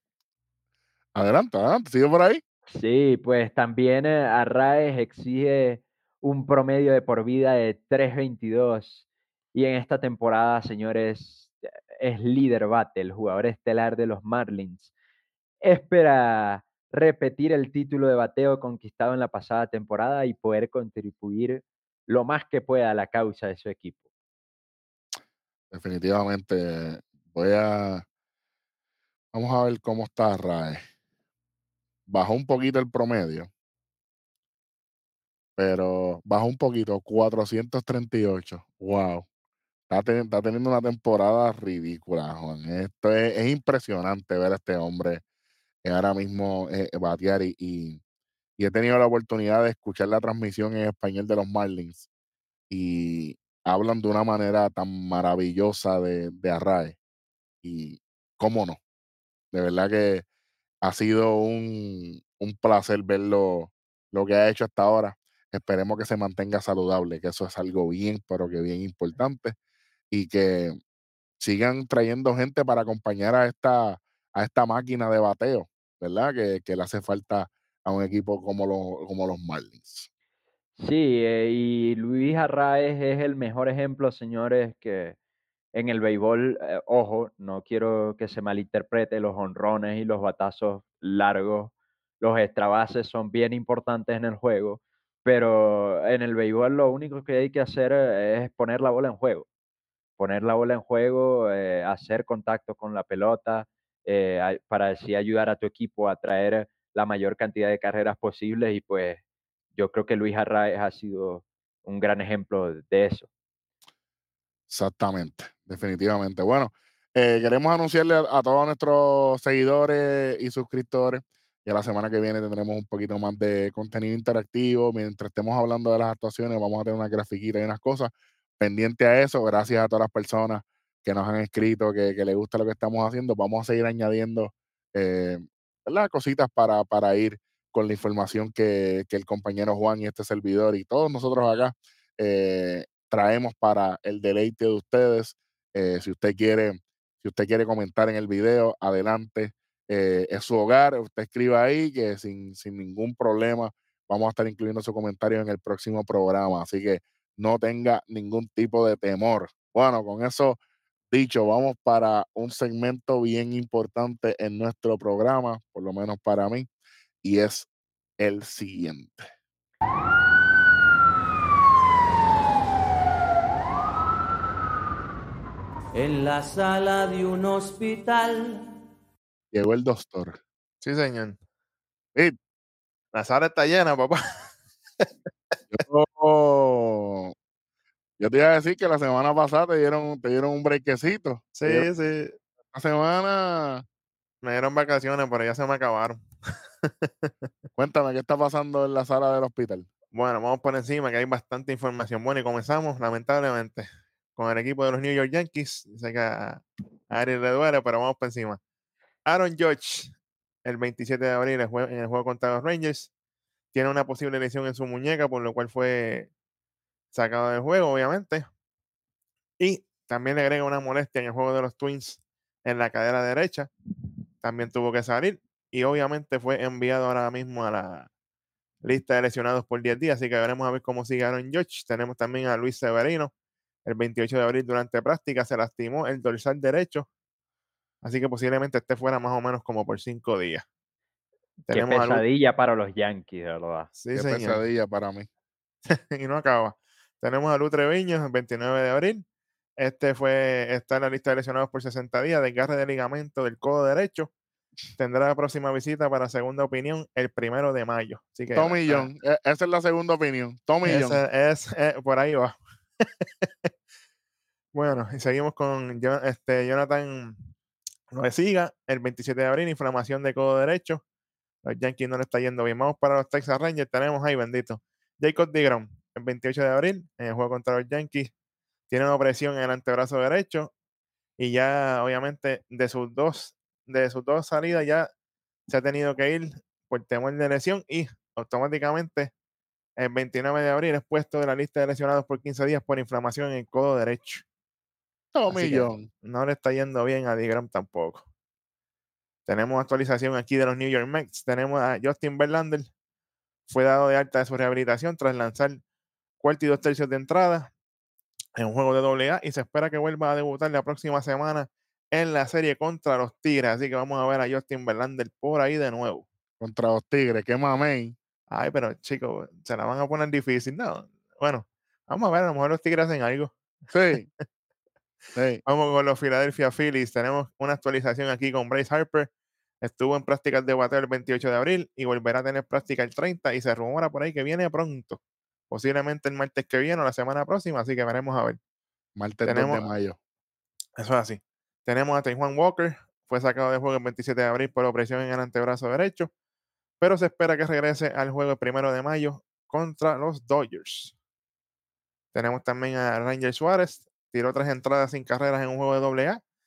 Adelante, adelante, sigue por ahí. Sí, pues también eh, Arraes exige un promedio de por vida de 322. Y en esta temporada, señores, es líder bate, el jugador estelar de los Marlins. Espera repetir el título de bateo conquistado en la pasada temporada y poder contribuir lo más que pueda a la causa de su equipo. Definitivamente, voy a... Vamos a ver cómo está Rae. Bajó un poquito el promedio, pero bajó un poquito, 438. Wow. Está, teniendo una temporada ridícula, Juan. Esto es, impresionante ver a este hombre ahora mismo eh, batear y, he tenido la oportunidad de escuchar la transmisión en español de los Marlins y hablan de una manera tan maravillosa de, de Arrae. Y cómo no. De verdad que ha sido un, placer verlo lo que ha hecho hasta ahora. Esperemos que se mantenga saludable, que eso es algo bien, pero que bien importante y que sigan trayendo gente para acompañar a esta, a esta máquina de bateo, ¿verdad? Que, que le hace falta a un equipo como, los como los Marlins. Sí, eh, y Luis Arraez es el mejor ejemplo, señores, que en el béisbol, eh, ojo, no quiero que se malinterprete, los honrones y los batazos largos, los extrabases son bien importantes en el juego, pero en el béisbol lo único que hay que hacer eh, es poner la bola en juego poner la bola en juego, eh, hacer contacto con la pelota, eh, para así ayudar a tu equipo a traer la mayor cantidad de carreras posibles y pues yo creo que Luis Arraez ha sido un gran ejemplo de eso. Exactamente, definitivamente. Bueno, eh, queremos anunciarle a, todos nuestros seguidores y suscriptores que la semana que viene tendremos un poquito más de contenido interactivo. Mientras estemos hablando de las actuaciones, vamos a tener una grafiquita y unas cosas pendiente a eso. Gracias a todas las personas que nos han escrito, que, que les gusta lo que estamos haciendo. Vamos a seguir añadiendo eh, cositas para, para ir con la información que, que, el compañero Juan y este servidor y todos nosotros acá eh, traemos para el deleite de ustedes. Eh, si usted quiere, si usted quiere comentar en el video, adelante. Es su hogar, usted escriba ahí que sin, sin ningún problema vamos a estar incluyendo su comentario en el próximo programa. Así que no tenga ningún tipo de temor. Bueno, con eso dicho, vamos para un segmento bien importante en nuestro programa, por lo menos para mí, y es el siguiente. En la sala de un hospital. Llegó el doctor. Sí, señor. la sala está llena, papá. Yo, yo te iba a decir que la semana pasada te dieron, te dieron un brequecito. Sí, sí. La semana. Me dieron vacaciones, pero ya se me acabaron. Cuéntame, ¿qué está pasando en la sala del hospital? Bueno, vamos por encima, que hay bastante información. Bueno, y comenzamos, lamentablemente, con el equipo de los New York Yankees. Sé que a Ari le duele, pero vamos por encima. Aaron George, el 27 de abril, en el juego contra los Rangers, tiene una posible lesión en su muñeca, por lo cual fue sacado del juego, obviamente. Y también le agrega una molestia en el juego de los Twins en la cadera derecha. También tuvo que salir y obviamente fue enviado ahora mismo a la lista de lesionados por 10 días. Así que veremos a ver cómo sigue Aaron Judge. Tenemos también a Luis Severino. El 28 de abril durante práctica se lastimó el dorsal derecho. Así que posiblemente esté fuera más o menos como por 5 días. Qué pesadilla para los Yankees, de verdad. Sí, Qué señor. pesadilla para mí. y no acaba. Tenemos a Lu Treviño el 29 de abril. Este fue, está en la lista de lesionados por 60 días, desgarre de ligamento del codo derecho. Tendrá la próxima visita para segunda opinión el primero de mayo. Así que Tommy ah, John. e- Esa es la segunda opinión. Tommy John. es, eh, por ahí va. bueno, y seguimos con este, Jonathan siga el 27 de abril, inflamación de codo derecho. Los Yankees no le está yendo bien. Vamos para los Texas Rangers. Tenemos ahí, bendito. Jacob DeGrom, el 28 de abril, en el juego contra los Yankees. Tiene una opresión en el antebrazo derecho. Y ya, obviamente, de sus dos, de sus dos salidas, ya se ha tenido que ir por temor de lesión. Y automáticamente, el 29 de abril, es puesto de la lista de lesionados por 15 días por inflamación en el codo derecho. John. no le está yendo bien a DeGrom tampoco. Tenemos actualización aquí de los New York Mets. Tenemos a Justin Verlander. Fue dado de alta de su rehabilitación tras lanzar cuarto y dos tercios de entrada en un juego de AA y se espera que vuelva a debutar la próxima semana en la serie contra los Tigres. Así que vamos a ver a Justin Verlander por ahí de nuevo. Contra los Tigres. Qué mamey. Ay, pero chicos, se la van a poner difícil. No, bueno, vamos a ver, a lo mejor los Tigres hacen algo. Sí. sí. Vamos con los Philadelphia Phillies. Tenemos una actualización aquí con Bryce Harper. Estuvo en prácticas de bateo el 28 de abril y volverá a tener práctica el 30 y se rumora por ahí que viene pronto. Posiblemente el martes que viene o la semana próxima, así que veremos a ver. Martes 2 de mayo. Eso es así. Tenemos a Juan Walker. Fue sacado de juego el 27 de abril por opresión en el antebrazo derecho, pero se espera que regrese al juego el primero de mayo contra los Dodgers. Tenemos también a Ranger Suárez. Tiró tres entradas sin carreras en un juego de AA.